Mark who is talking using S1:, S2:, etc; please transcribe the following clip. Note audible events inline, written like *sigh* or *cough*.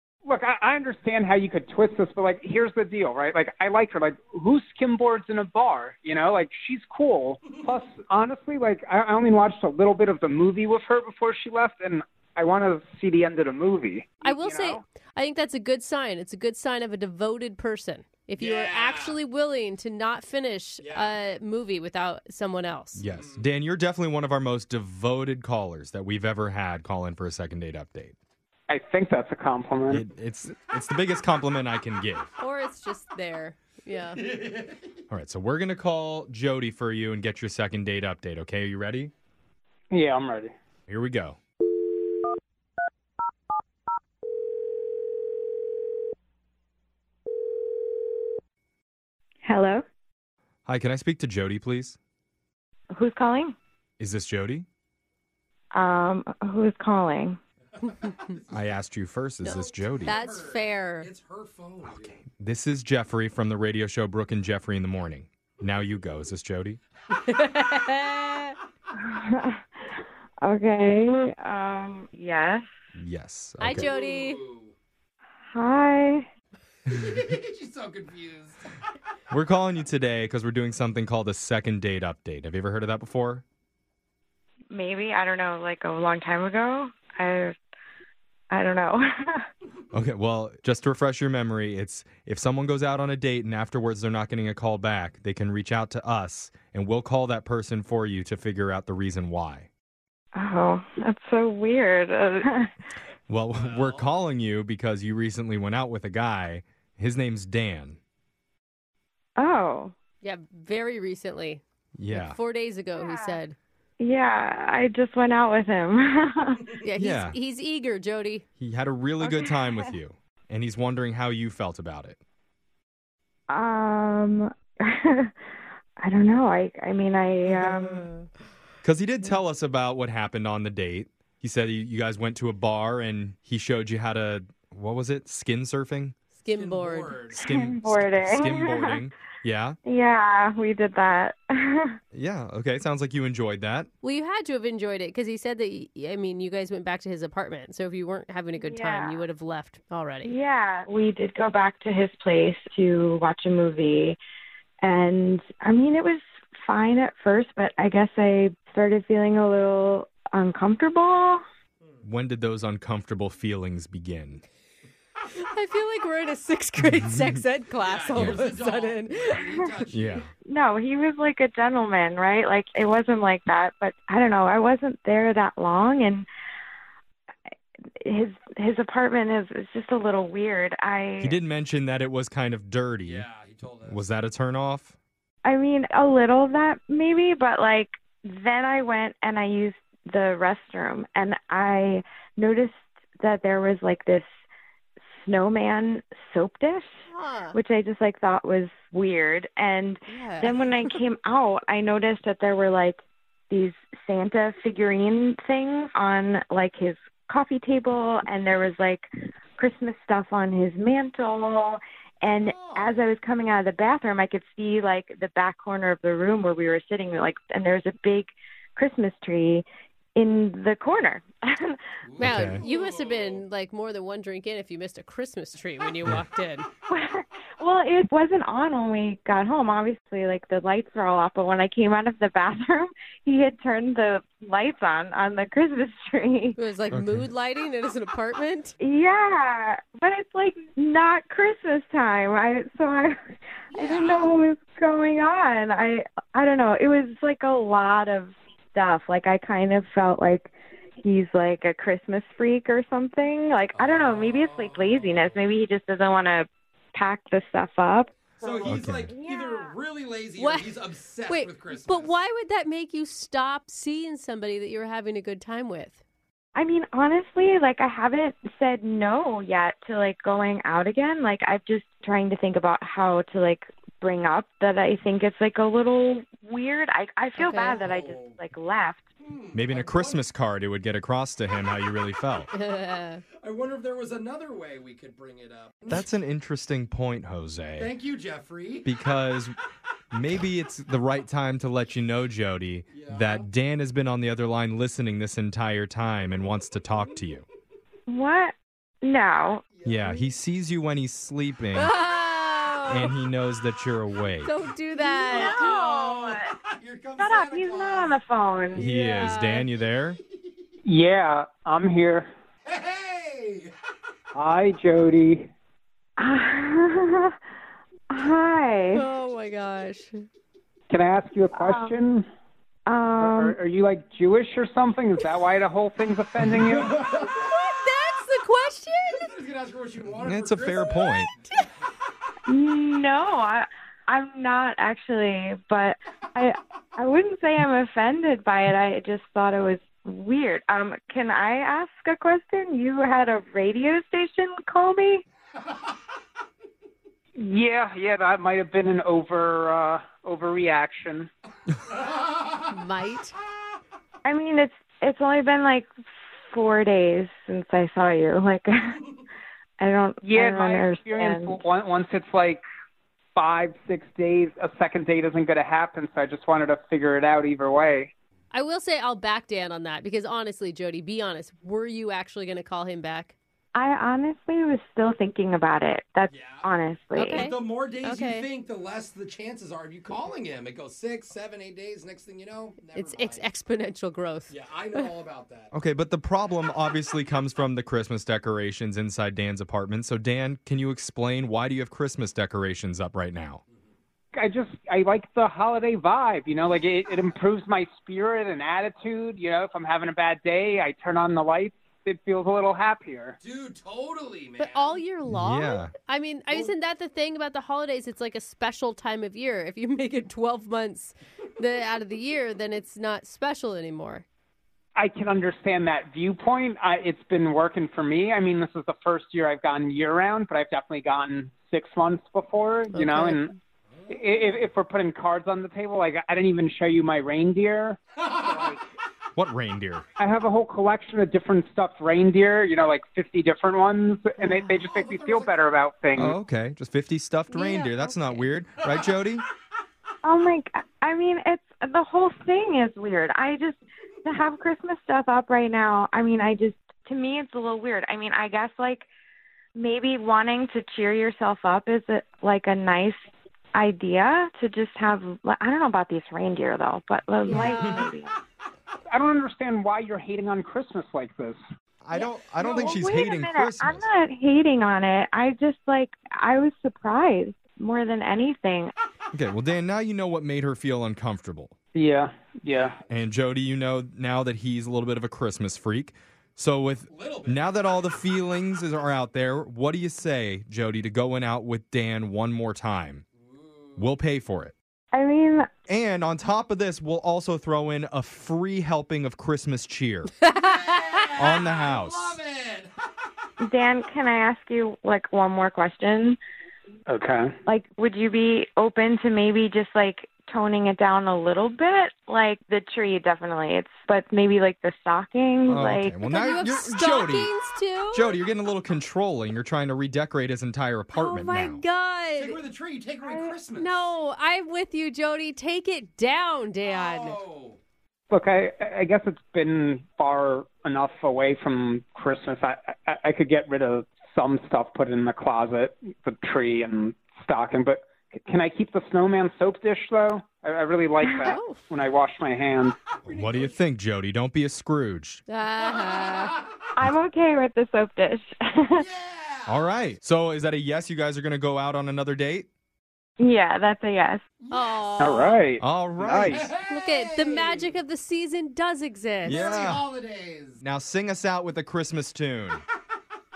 S1: Look, I, I understand how you could twist this, but like, here's the deal, right? Like, I like her. Like, who skimboards in a bar? You know, like she's cool. Plus, honestly, like I, I only watched a little bit of the movie with her before she left, and I want to see the end of the movie.
S2: I will say,
S1: know?
S2: I think that's a good sign. It's a good sign of a devoted person. If you are
S3: Yeah.
S2: actually willing to not finish
S3: Yeah.
S2: a movie without someone else.
S4: there. Yes. Dan, you're definitely one of our most devoted callers that we've ever had call in for a second date update.
S1: I think that's a compliment.
S4: It, it's, it's the biggest compliment I can give.
S2: Or it's just there.
S3: *laughs*
S2: Yeah.
S4: All right, so we're going to call Jody for you and get your second date update, okay? Are you ready?
S1: yeah, I'm ready.
S4: Here we go.
S5: Hello.
S4: Hi, can I speak to Jody, please?
S5: Who's calling?
S4: Is this Jody?
S5: Um, who's calling?
S4: I asked you first, is this Jody?
S2: That's fair. *laughs*
S3: It's her phone. dude.
S4: This is Jeffrey from the radio show Brooke and Jeffrey in the Morning. Now you go. Is this Jody?
S5: okay. Um, yes.
S4: Yes.
S2: Hi,
S4: Okay.
S2: Jody.
S3: Ooh.
S5: Hi.
S6: *laughs*
S3: She's so confused.
S4: We're calling you today because we're doing something called a second date update. Have you ever heard of that before?
S5: Maybe I don't know. Like a long time ago. I, I don't know. *laughs*
S4: Okay, well, just to refresh your memory, it's if someone goes out on a date and afterwards they're not getting a call back, they can reach out to us and we'll call that person for you to figure out the reason why.
S5: oh, that's so *laughs* weird. Uh,
S4: Well, *laughs* we're calling you because you recently went out with a guy. His name's Dan.
S5: oh,
S2: Yeah, very recently. Like,
S4: Yeah.
S2: four days ago, he
S5: Yeah.
S2: said.
S5: yeah. I just went out with him. *laughs*
S2: Yeah, he's,
S4: Yeah.
S2: he's eager, Jody.
S4: He had a really good
S5: Okay.
S4: time with you and he's wondering how you felt about it.
S5: um, *laughs* I don't know. I, I mean, I, um,
S4: Because he did tell us about what happened on the date. He said you you guys went to a bar and he showed you how to, what was it? Skin surfing?
S2: Skimboard.
S4: Skim,
S5: Skimboarding.
S4: Skimboarding. Yeah.
S5: Mm. yeah, we did that. *laughs*
S4: Yeah. Okay. Sounds like you enjoyed that.
S2: Well, you had to have enjoyed it because he said that, y- I mean, you guys went back to his apartment. So if you weren't having a good time,
S5: Yeah.
S2: you would have left already.
S5: Yeah, we did go back to his place to watch a movie. And I mean, it was fine at first, but I guess I started feeling a little uncomfortable.
S4: When did those uncomfortable feelings begin?
S2: I feel like we're in a sixth
S3: *laughs*
S2: grade sex ed class all of a
S3: Here's the doll.
S2: sudden.
S3: Right, touch
S4: *laughs*
S3: it.
S4: Yeah.
S5: No, he was like a gentleman, right? Like, it wasn't like that, but I don't know. I wasn't there that long and his his apartment is, is just a little weird. I
S4: He did mention that it was kind of dirty.
S3: Yeah, he told us.
S4: Was that a turnoff?
S5: I mean, a little of that maybe, but like then I went and I used the restroom and I noticed that there was like this snowman soap dish,
S2: Huh.
S5: which I just like thought was weird. And
S2: Yeah.
S5: then when I came out, I noticed that there were like these Santa figurine things on like his coffee table, and there was like Christmas stuff on his mantle. And as I was coming out of the bathroom, I could see like the back corner of the room where we were sitting, like, and there was a big Christmas tree in the corner. *laughs*
S2: Wow,
S4: Okay.
S2: you must have been like more than one drink in if you missed a Christmas tree when you walked
S3: *laughs*
S2: in.
S5: *laughs* well, it wasn't on when we got home. Obviously, like the lights were all off, but when I came out of the *laughs* bathroom, he had turned the lights on on the Christmas *laughs* tree.
S2: It was like mood lighting in his
S3: *laughs*
S2: apartment.
S5: Yeah, but it's like not Christmas time. I so I I didn't know what was going on. I I don't know. It was like a lot of stuff. Like I kind of felt like he's like a Christmas freak or something. Like I don't know, maybe it's like laziness. Maybe he just doesn't want to pack the stuff up.
S3: So he's
S4: Okay.
S3: like either really lazy
S2: What?
S3: or he's obsessed
S2: Wait,
S3: with Christmas.
S2: but why would that make you stop seeing somebody that you were having a good time with?
S5: I mean, honestly, like I haven't said no yet to like going out again. Like I'm just trying to think about how to like bring up that I think it's like a little weird. I I feel
S2: Okay.
S5: bad that I just like left.
S4: Maybe in a Christmas card, it would get across to him how you really felt.
S3: I wonder if there was another way we could bring it up.
S4: That's an interesting point, Jose,
S3: Thank you, Jeffrey.
S4: because maybe it's the right time to let you know, Jody, that Dan has been on the other line listening this entire time and wants to talk to you.
S5: What? No.
S4: Yeah, he sees you when he's sleeping
S2: oh,
S4: and he knows that you're awake.
S2: don't do that.
S5: No.
S3: Here comes
S5: Shut
S3: Santa
S5: up. He's
S3: Claus.
S5: not on the phone.
S4: He is. Dan, you there?
S1: Yeah, I'm here.
S3: Hey! *laughs*
S1: Hi, Jody.
S5: *laughs* Hi.
S2: Oh my gosh.
S1: Can I ask you a question?
S5: Um.
S1: are, are you like Jewish or something? Is that why the whole thing's offending you?
S2: That's the question?
S3: He's gonna ask her what she wanted.
S4: That's
S3: for
S4: a fair
S3: Christmas.
S4: point.
S5: No, I, I'm not actually, but I I wouldn't say I'm offended by it. I just thought it was weird. Um, can I ask a question? You had a radio station call me.
S1: yeah, yeah, that might have been an over uh, overreaction.
S2: Might.
S5: I mean, it's it's only been like four days since I saw you. *laughs* Like, I don't. I
S1: Yeah,
S5: don't
S1: my experience.
S5: understand.
S1: on- Once it's like five, six days, a second date isn't going to happen. So I just wanted to figure it out either way.
S2: I will say I'll back Dan on that because honestly, Jody, be honest, were you actually going to call him back?
S5: I honestly was still thinking about it. That's
S3: Yeah.
S5: honestly.
S2: Okay.
S3: The more days
S2: Okay.
S3: you think, the less the chances are of you calling him. It goes six, seven, eight days. Next thing you know, never
S2: It's,
S3: mind.
S2: it's exponential growth.
S3: Yeah, I know all about that.
S4: Okay, but the problem obviously comes from the Christmas decorations inside Dan's apartment. So, Dan, can you explain why do you have Christmas decorations up right now?
S1: I just I like the holiday vibe, you know, like it, it improves my spirit and attitude. You know, if I'm having a bad day, I turn on the lights. It feels a little happier.
S3: Dude, totally, man.
S2: But all year long?
S4: Yeah.
S2: I mean, isn't that the thing about the holidays? It's like a special time of year. If you make it 12 months the, out of the year, then it's not special anymore.
S1: I can understand that viewpoint. I, it's been working for me. I mean, this is the first year I've gone year round, but I've definitely gotten six months before, you know.
S2: Okay.
S1: And i- if, if we're putting cards on the table, like I didn't even show you my reindeer.
S4: What reindeer?
S1: I have a whole collection of different stuffed reindeer, you know, like 50 different ones, and they, they just make me feel better about things.
S4: Oh, okay. Just 50 stuffed
S2: Yeah,
S4: reindeer. That's not
S2: okay.
S4: weird. Right, Jody?
S5: Oh my! g- I mean, it's the whole thing is weird. I just to have Christmas stuff up right now. I mean, I just to me it's a little weird. I mean, I guess like maybe wanting to cheer yourself up is a, like a nice idea to just have. I don't know about these reindeer though, but the lights
S4: *laughs*
S5: maybe.
S1: I don't understand why you're hating on Christmas like this.
S4: I don't I don't think
S5: Well,
S4: she's
S5: wait a
S4: hating
S5: minute.
S4: Christmas.
S5: I'm not hating on it. I just like I was surprised more than anything.
S4: Okay, well Dan, now you know what made her feel uncomfortable.
S1: Yeah, yeah.
S4: And Jody, you know now that he's a little bit of a Christmas freak. So with
S3: Little bit.
S4: now that all the feelings is- are out there, what do you say, Jody, to going out with Dan one more time? We'll pay for it.
S5: I mean,
S4: And on top of this, we'll also throw in a
S5: *laughs*
S4: free helping of Christmas cheer on the house.
S3: Love it.
S5: Dan, can I ask you like one more question?
S1: Okay.
S5: Like, would you be open to maybe just like toning it down a little bit? Like the tree, definitely. It's but maybe like the stocking,
S4: Oh,
S5: like
S4: Well,
S2: You
S4: now
S2: have
S4: you're
S2: stockings
S4: Jody.
S2: too.
S4: Jody, you're getting a little controlling. You're trying to redecorate his entire
S2: oh
S4: apartment
S2: my
S4: now.
S3: Take
S2: god.
S3: away the tree. You Take away Christmas.
S2: No, I'm with you, Jody. Take it down, Dan.
S3: Oh.
S1: Look, I, I guess it's been far enough away from Christmas. I, I, I could get rid of some stuff, put it in the closet, the tree and stocking. But c- can I keep the snowman soap dish though? I, I really like that
S2: Oh.
S1: when I wash my hands.
S4: What do you think, Jody? Don't be a Scrooge.
S2: Uh-huh.
S5: I'm okay with the soap dish. *laughs*
S4: All right. So is that a yes? You guys are going to go out on another date?
S5: yeah, that's a yes.
S2: Aw.
S1: All right.
S4: All right.
S1: Nice.
S2: Look at the magic of the season does exist.
S4: Yeah.
S3: Happy *laughs* holidays.
S4: Now sing us out with a Christmas tune.